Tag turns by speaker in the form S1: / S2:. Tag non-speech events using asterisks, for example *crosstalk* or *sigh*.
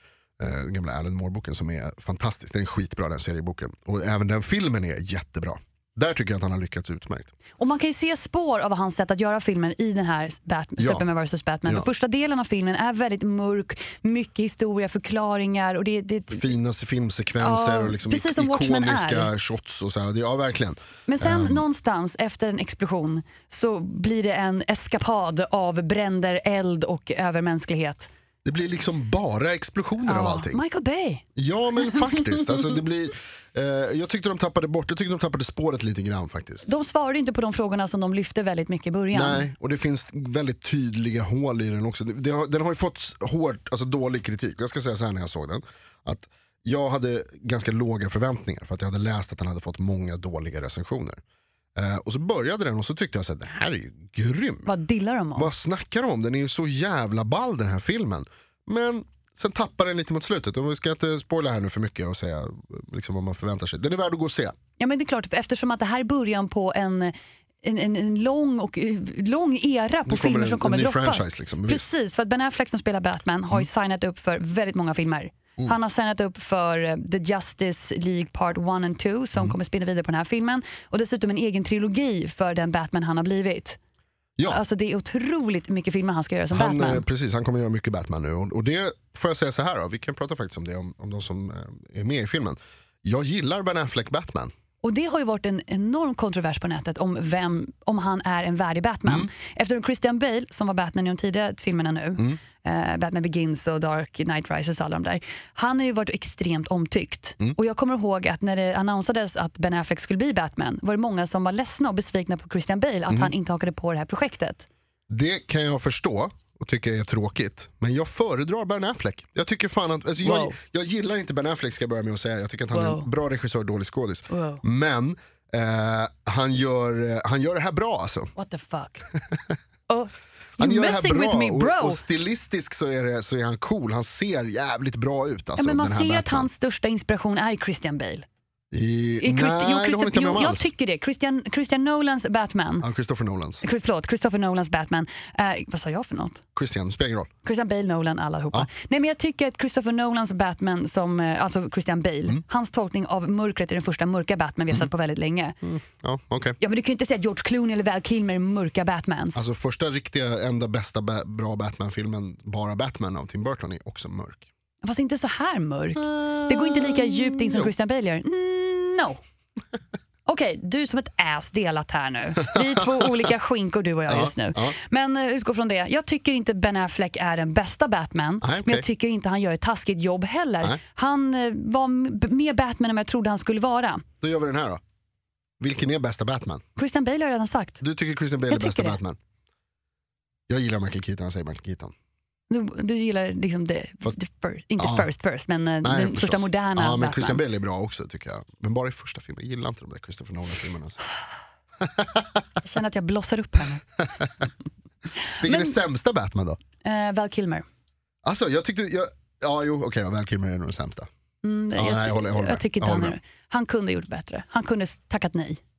S1: eh, den gamla Alan Moore-boken som är fantastisk. Den är skitbra den serieboken. Och även den filmen är jättebra. Där tycker jag att han har lyckats utmärkt.
S2: Och man kan ju se spår av hans sätt att göra filmen i den här Bat-
S1: Ja.
S2: Superman vs Batman.
S1: Ja.
S2: För första delen av filmen är väldigt mörk, mycket historia, förklaringar och det, det,
S1: Fina filmsekvenser
S2: Ja,
S1: och liksom
S2: precis som Watchmen
S1: ikoniska
S2: är.
S1: shots. Och så här. Det- Ja, verkligen.
S2: Men sen
S1: Ehm.
S2: någonstans efter en explosion så blir det en eskapad av bränder, eld och övermänsklighet.
S1: Det blir liksom bara explosioner av allting.
S2: Michael Bay.
S1: Ja men faktiskt. Alltså, det blir, eh, jag tyckte de tappade bort, jag tyckte de tappade spåret lite grann faktiskt.
S2: De svarade inte på de frågorna som de lyfte väldigt mycket i början.
S1: Nej, och det finns väldigt tydliga hål i den också. Det- det har- Den har ju fått hårt, alltså dålig kritik. Och Jag ska säga så här när jag såg den. Att jag hade ganska låga förväntningar för att jag hade läst att den hade fått många dåliga recensioner. Eh, och så började den och så tyckte jag att den här är ju grym.
S2: Vad dillar de om?
S1: Vad snackar de om? Den är ju så jävla ball den här filmen. Men sen tappar den lite mot slutet. Och vi ska inte spoila här nu för mycket och säga liksom, vad man förväntar sig. Den är värd att gå och se.
S2: Ja, men det är klart, eftersom att det här är början på en, en, en, en lång, och, eh, lång era på
S1: Nu kommer
S2: filmer
S1: en-
S2: som
S1: en
S2: kommer
S1: ny
S2: droppa.
S1: franchise, liksom, visst. Mm.
S2: Precis, för att Ben Affleck som spelar Batman har ju signat upp för väldigt många filmer. Han har signat upp för eh, The Justice League Part 1 and 2 som
S1: Mm.
S2: kommer spinna vidare på den här filmen. Och dessutom en egen trilogi för den Batman han har blivit.
S1: Ja,
S2: Alltså det är otroligt mycket filmer han ska göra som
S1: han, eh,
S2: Batman.
S1: precis, han kommer göra mycket Batman nu. Och, och det får jag säga så här då. Vi kan prata faktiskt om det, om, om de som eh, är med i filmen. Jag gillar Ben Affleck Batman.
S2: Och det har ju varit en enorm kontrovers på nätet om vem, om han är en värdig Batman.
S1: Mm.
S2: Eftersom Christian Bale, som var Batman i de tidiga filmerna nu,
S1: Mm.
S2: eh, Batman Begins och Dark Knight Rises och alla de där, han har ju varit extremt omtyckt.
S1: Mm.
S2: Och jag kommer ihåg att när det annonsades att Ben Affleck skulle bli Batman var det många som var ledsna och besvikna på Christian Bale
S1: Mm.
S2: att han inte hakade på det här projektet.
S1: Det kan jag förstå och tycker är tråkigt. Men jag föredrar Ben Affleck. Jag tycker fan att, alltså jag,
S2: Wow.
S1: jag gillar inte Ben Affleck ska jag börja med att säga. Jag tycker att han är
S2: Wow.
S1: en bra regissör, dålig skådis.
S2: Wow.
S1: Men eh, han, gör, eh, han gör det här bra alltså.
S2: What the
S1: *laughs*
S2: fuck? oh,
S1: Han
S2: you're
S1: gör det här
S2: messing
S1: bra
S2: with me bro!
S1: Och, och stilistiskt så är, det, så är han cool. Han ser jävligt bra ut.
S2: ja,
S1: Alltså,
S2: men man
S1: den här
S2: ser att
S1: Batman.
S2: hans största inspiration är Christian Bale.
S1: I,
S2: I Christ-
S1: nej,
S2: jo,
S1: det
S2: Christop-
S1: håller inte med
S2: jo,
S1: om
S2: jag
S1: alls.
S2: tycker det. Christian, Christian Nolans Batman.
S1: Ja, Christopher Nolans.
S2: Chris- Förlåt, Christopher Nolans Batman. Eh, vad sa jag för något?
S1: Christian, det spelar ingen roll.
S2: Christian Bale, Nolan, allihopa. Nej, men jag tycker att Christopher Nolans Batman, som, eh, alltså Christian Bale,
S1: Mm.
S2: hans tolkning av mörkret är den första mörka Batman vi har sett på väldigt länge.
S1: Ja, okej.
S2: Ja, men du kan ju inte säga att George Clooney eller Val Kilmer är mörka Batmans.
S1: Alltså första riktiga, enda bästa ba- bra Batman-filmen, bara Batman av Tim Burton, är också mörk.
S2: Fast inte så här mörk. Det går inte lika djupt in som
S1: jo.
S2: Christian Bale gör. Mm,
S1: *laughs*
S2: no. Okej, du är som ett ass delat här nu. Vi är två
S1: *laughs*
S2: olika skinkor du och jag just nu.
S1: ja.
S2: Men eh, utgå från det. Jag tycker inte Ben Affleck är den bästa Batman.
S1: Nej,
S2: Men
S1: okej.
S2: jag tycker inte han gör ett taskigt jobb heller.
S1: Nej.
S2: Han eh, var m- b- mer Batman än vad jag trodde han skulle vara.
S1: Då gör vi den här då. Vilken är bästa Batman?
S2: Christian Bale har jag redan sagt.
S1: Du tycker Christian Bale
S2: Jag
S1: är bästa
S2: tycker det.
S1: Batman? Jag gillar Michael Keaton, jag säger Michael Keaton.
S2: Du, du gillar liksom det,
S1: Fast-
S2: the first, inte
S1: Ja.
S2: first first, men eh, den
S1: förstås.
S2: första moderna
S1: ja, men
S2: Batman.
S1: Christian Bale är bra också tycker jag. Men bara i första filmen, jag gillar inte de där Christopher Nolan-filmerna. Alltså.
S2: Jag känner att jag blossar upp här nu.
S1: Vilken
S2: Men-
S1: är sämsta Batman då?
S2: Eh, Val Kilmer.
S1: Alltså jag tyckte, jag, ja jo okej då, Val Kilmer är nog den sämsta.
S2: Mm,
S1: Ja,
S2: jag,
S1: nej,
S2: ty-
S1: jag håller- jag håller med.
S2: tycker inte
S1: Jag
S2: han,
S1: håller
S2: är, han kunde ha gjort bättre. Han kunde s- tackat nej.